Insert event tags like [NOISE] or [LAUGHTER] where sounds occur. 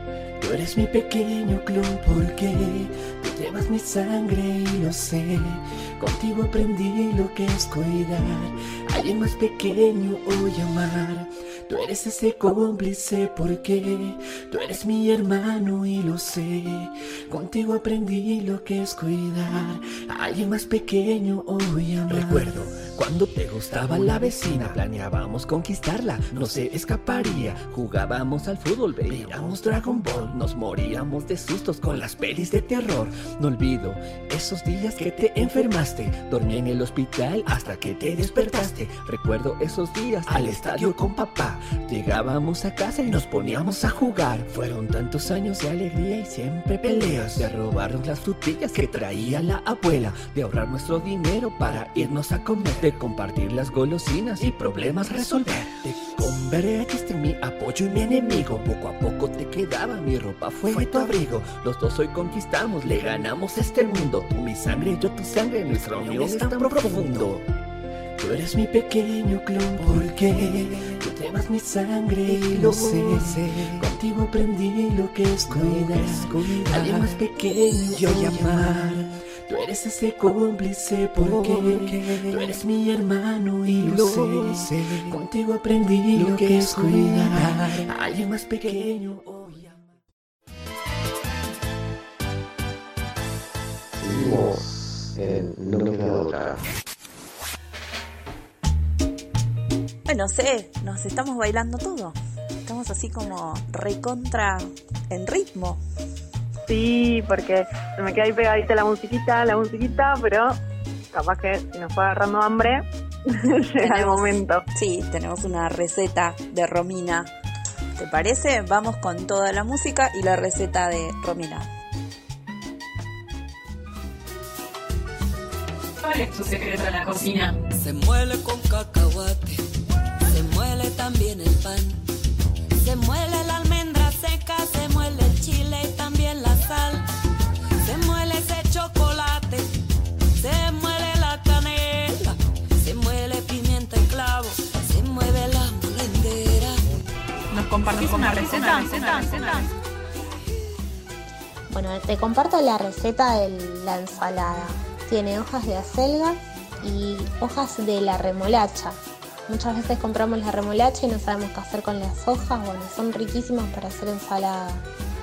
Tú eres mi pequeño clon porque tú llevas mi sangre y lo sé. Contigo aprendí lo que es cuidar. Alguien más pequeño hoy amar. Tú eres ese cómplice porque tú eres mi hermano y lo sé. Contigo aprendí lo que es cuidar a alguien más pequeño hoy amar. Recuerdo cuando te gustaba la vecina, planeábamos conquistarla, no se escaparía. Jugábamos al fútbol, veíamos Dragon Ball, nos moríamos de sustos con las pelis de terror. No olvido esos días que te enfermaste, dormí en el hospital hasta que te despertaste. Recuerdo esos días al estadio con papá, llegábamos a casa y nos poníamos a jugar. Fueron tantos años de alegría y siempre peleas, de robarnos las frutillas que traía la abuela, de ahorrar nuestro dinero para irnos a comer, de compartir las golosinas y problemas resolver. Te convertiste en mi apoyo y mi enemigo. Poco a poco te quedaba mi ropa, fue, tu abrigo. Los dos hoy conquistamos, le ganamos este mundo. Tú mi sangre, yo tu sangre, nuestra unión es tan profundo. Tú eres mi pequeño clon porque tú llevas mi sangre y lo sé. Contigo aprendí lo que es cuidar, alguien más pequeño yo llamar. Tú eres ese cómplice porque tú eres mi hermano y lo sé. Contigo aprendí lo que es cuidar, alguien más pequeño. Seguimos en No nos queda otra. Bueno, sé, nos estamos bailando todo. Estamos así como recontra en ritmo. Sí, porque se me queda ahí pegadita la musiquita, la musiquita, pero capaz que si nos fue agarrando hambre, [LAUGHS] llega el momento. Sí, tenemos una receta de Romina. ¿Te parece? Vamos con toda la música y la receta de Romina. ¿Cuál es tu secreto en la cocina? Se muele con cacahuate, se muele también el pan, se muele la almendra seca, se muele el chile y también la sal, se muele ese chocolate, se muele la canela, se muele pimienta y clavo, se mueve la molendera. ¿Nos compartís una receta? Bueno, te comparto la receta de la ensalada. Tiene hojas de acelga y hojas de la remolacha. Muchas veces compramos la remolacha y no sabemos qué hacer con las hojas. Bueno, son riquísimas para hacer ensalada.